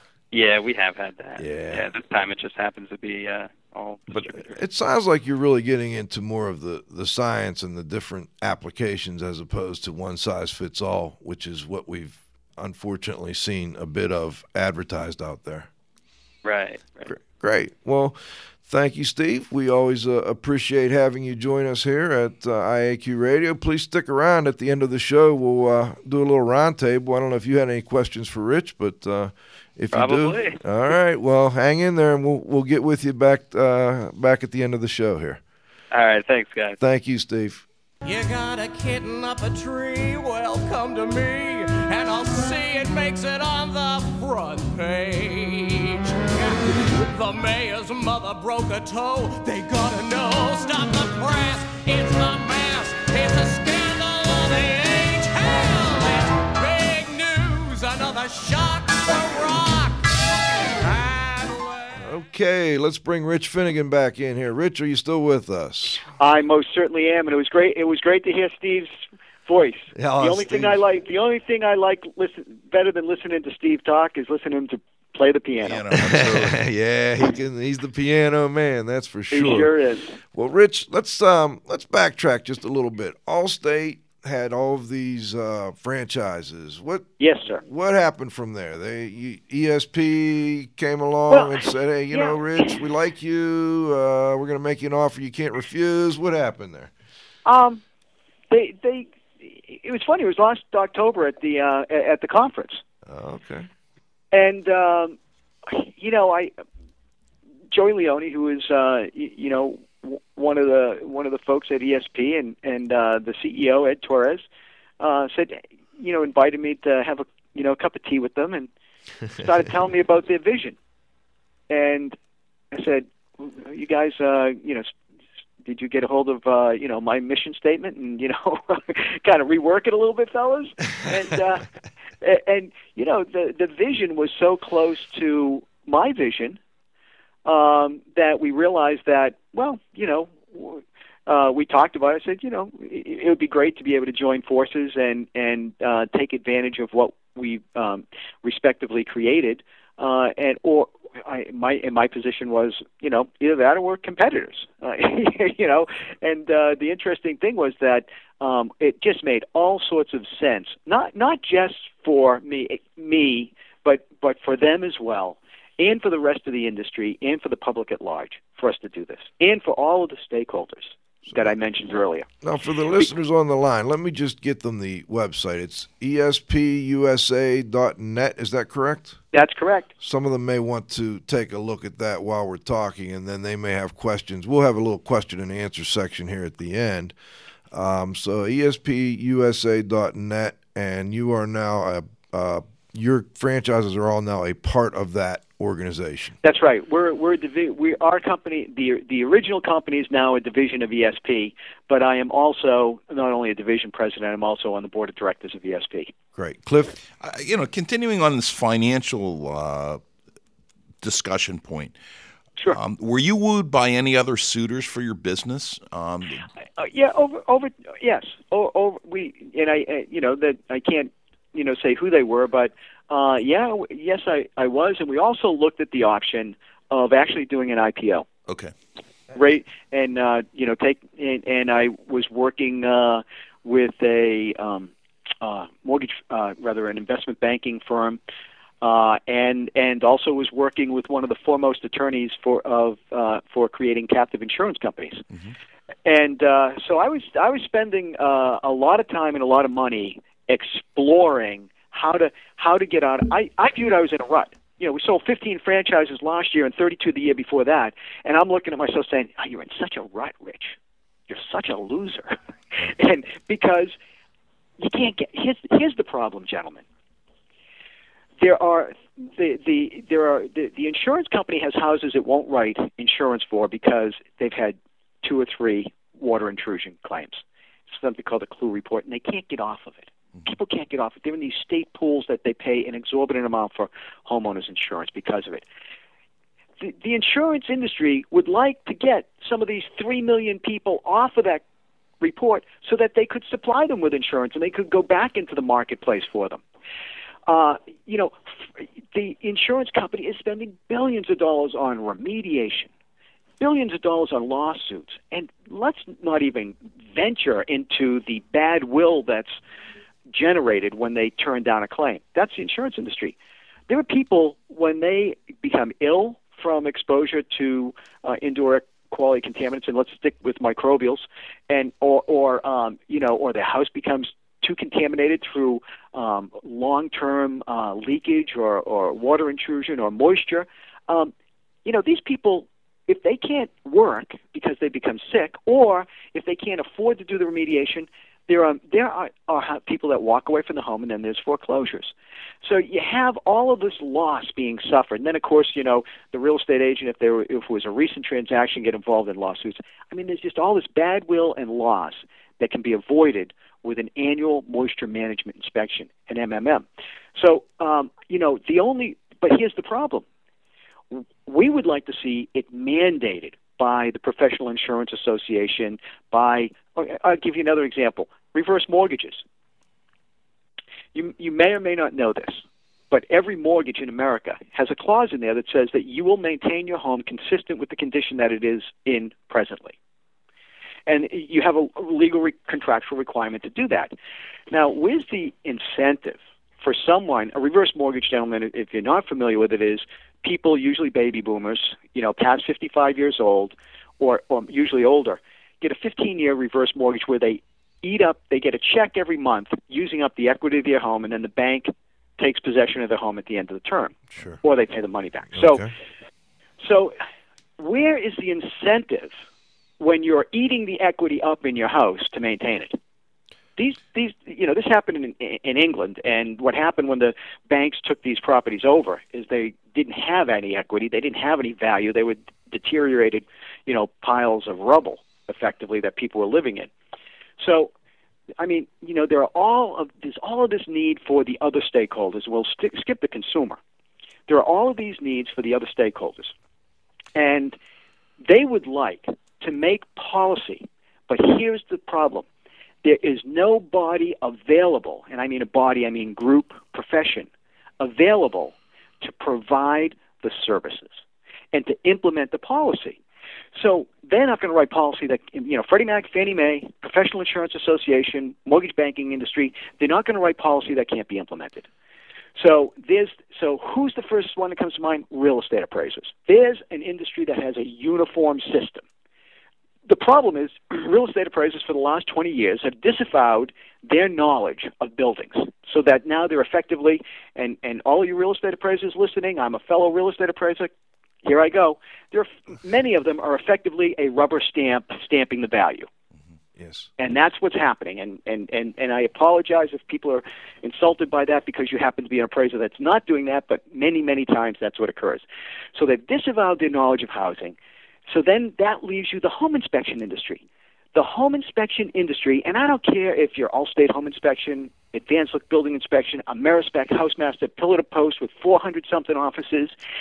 Yeah, we have had that. Yeah. Yeah, this time it just happens to be uh, all But it sounds like you're really getting into more of the, the science and the different applications as opposed to one size fits all, which is what we've unfortunately seen a bit of advertised out there. right. right. Great. Well, thank you, Steve. We always uh, appreciate having you join us here at uh, IAQ Radio. Please stick around at the end of the show. We'll uh, do a little roundtable. I don't know if you had any questions for Rich, but uh, if you do, all right. Well, hang in there, and we'll we'll get with you back uh, back at the end of the show here. All right. Thanks, guys. Thank you, Steve. You got a kitten up a tree, well, come to me, and I'll see it makes it on the front page. The mayor's mother broke a toe, they gotta know. Stop the press, it's the mess, it's a scandal of the age. Hell, it's big news, another shot for rock. Okay, let's bring Rich Finigan back in here. Rich, are you still with us? I most certainly am, and it was great. It was great to hear Steve's voice. Yeah, the only thing I like, the only thing I like, listen better than listening to Steve talk is listening to play the piano. yeah, he can. He's the piano man. That's for sure. He sure. sure is. Well, Rich, let's um let's backtrack just a little bit. Allstate had all of these uh, franchises. What? Yes, sir. What happened from there? They you- ESP came along Well, and said, "Hey, you yeah. know, Rich, we like you. Uh, we're going to make you an offer you can't refuse." What happened there? Um, they they. It was funny. It was last October at the uh, at the conference. Oh, okay. And um, you know, I Joey Leone, who is uh, y- you know one of the one of the folks at ESP, and and uh, the CEO Ed Torres, uh, said, you know, invited me to have a you know a cup of tea with them, and started telling me about their vision. And I said, you guys, uh, you know. Did you get a hold of uh, you know my mission statement and you know kind of rework it a little bit, fellas? And uh, and you know the the vision was so close to my vision um, that we realized that well you know uh, we talked about it. I said you know it, it would be great to be able to join forces and and uh, take advantage of what we um, respectively created uh, and or I, my and my position was, you know, either that or we're competitors, uh, you know. And uh, the interesting thing was that um, it just made all sorts of sense, not not just for me, me, but but for them as well. and for the rest of the industry and for the public at large for us to do this, and for all of the stakeholders that I mentioned earlier. Now, for the listeners on the line, let me just get them the website. It's espusa.net. Is that correct? That's correct. Some of them may want to take a look at that while we're talking, and then they may have questions. We'll have a little question and answer section here at the end. Um, so espusa.net, and you are now a, uh, your franchises are all now a part of that organization. That's right. We're we're a divi- we our company the the original company is now a division of ESP, but I am also not only a division president, I'm also on the board of directors of ESP. Great, Cliff. Uh, you know, continuing on this financial uh, discussion point. Sure. Um, were you wooed by any other suitors for your business? Um, Uh, yeah, over over yes, o- over we and I uh, you know that I can't you know say who they were, but uh, yeah, yes, I I was, and we also looked at the option of actually doing an IPO. Okay. Right, and uh, you know, take and, and I was working uh, with a um, uh, mortgage, uh, rather an investment banking firm, uh, and and also was working with one of the foremost attorneys for of uh, for creating captive insurance companies. And uh, so I was I was spending uh, a lot of time and a lot of money exploring how to how to get out. I I viewed I was in a rut. You know, we sold 15 franchises last year and 32 the year before that, and I'm looking at myself saying, oh, "You're in such a rut, Rich. You're such a loser." and because you can't get here's here's the problem, gentlemen. There are the the there are the, the insurance company has houses it won't write insurance for because they've had two or three water intrusion claims. It's something called a CLUE report, and they can't get off of it. Mm-hmm. People can't get off of it. They're in these state pools that they pay an exorbitant amount for homeowners insurance because of it. The, the insurance industry would like to get some of these three million people off of that report so that they could supply them with insurance and they could go back into the marketplace for them. Uh, you know, the insurance company is spending billions of dollars on remediation, billions of dollars on lawsuits, and let's not even venture into the bad will that's generated when they turn down a claim. That's the insurance industry. There are people when they become ill from exposure to uh, indoor air quality contaminants, and let's stick with microbials, and or or um, you know, or their house becomes too contaminated through um, long-term uh, leakage or, or water intrusion or moisture. Um, you know, these people, if they can't work because they become sick, or if they can't afford to do the remediation, there are there are, are people that walk away from the home, and then there's foreclosures. So you have all of this loss being suffered, and then of course you know the real estate agent, if there were, if it was a recent transaction, get involved in lawsuits. I mean, there's just all this bad will and loss that can be avoided with an annual moisture management inspection, an MMM. So um, you know the only, but here's the problem: we would like to see it mandated by the Professional Insurance Association. By I'll give you another example: reverse mortgages. You you may or may not know this, but every mortgage in America has a clause in there that says that you will maintain your home consistent with the condition that it is in presently. And you have a legal re- contractual requirement to do that. Now, where's the incentive for someone? A reverse mortgage, gentlemen, if you're not familiar with it, is people, usually baby boomers, you know, past 55 years old, or, or usually older, get a 15-year reverse mortgage where they eat up, they get a check every month using up the equity of their home, and then the bank takes possession of their home at the end of the term, sure. or they pay the money back. So, so where is the incentive when you're eating the equity up in your house to maintain it? These, these, you know, this happened in, in England, and what happened when the banks took these properties over is they didn't have any equity, they didn't have any value, they were deteriorated, you know, piles of rubble, effectively that people were living in. So, I mean, you know, there are all of there's all of this need for the other stakeholders. We'll sti- skip the consumer. There are all of these needs for the other stakeholders, and they would like to make policy. But here's the problem: there is no body available, and I mean a body, I mean group, profession, available to provide the services and to implement the policy. So they're not going to write policy that you know Freddie Mac, Fannie Mae, Professional Insurance Association, mortgage banking industry. They're not going to write policy that can't be implemented. So there's so who's the first one that comes to mind? Real estate appraisers. There's an industry that has a uniform system. The problem is real estate appraisers for the last 20 years have disavowed their knowledge of buildings so that now they're effectively and and all you real estate appraisers listening, I'm a fellow real estate appraiser. Here I go. There are, many of them are effectively a rubber stamp stamping the value. Mm-hmm. Yes. And that's what's happening. And, and, and, and I apologize if people are insulted by that because you happen to be an appraiser that's not doing that, but many, many times that's what occurs. So they've disavowed their knowledge of housing. So then that leaves you the home inspection industry. The home inspection industry, and I don't care if you're Allstate Home Inspection, Advanced Look Building Inspection, Amerispec Housemaster, Pillar to Post with 400 something offices,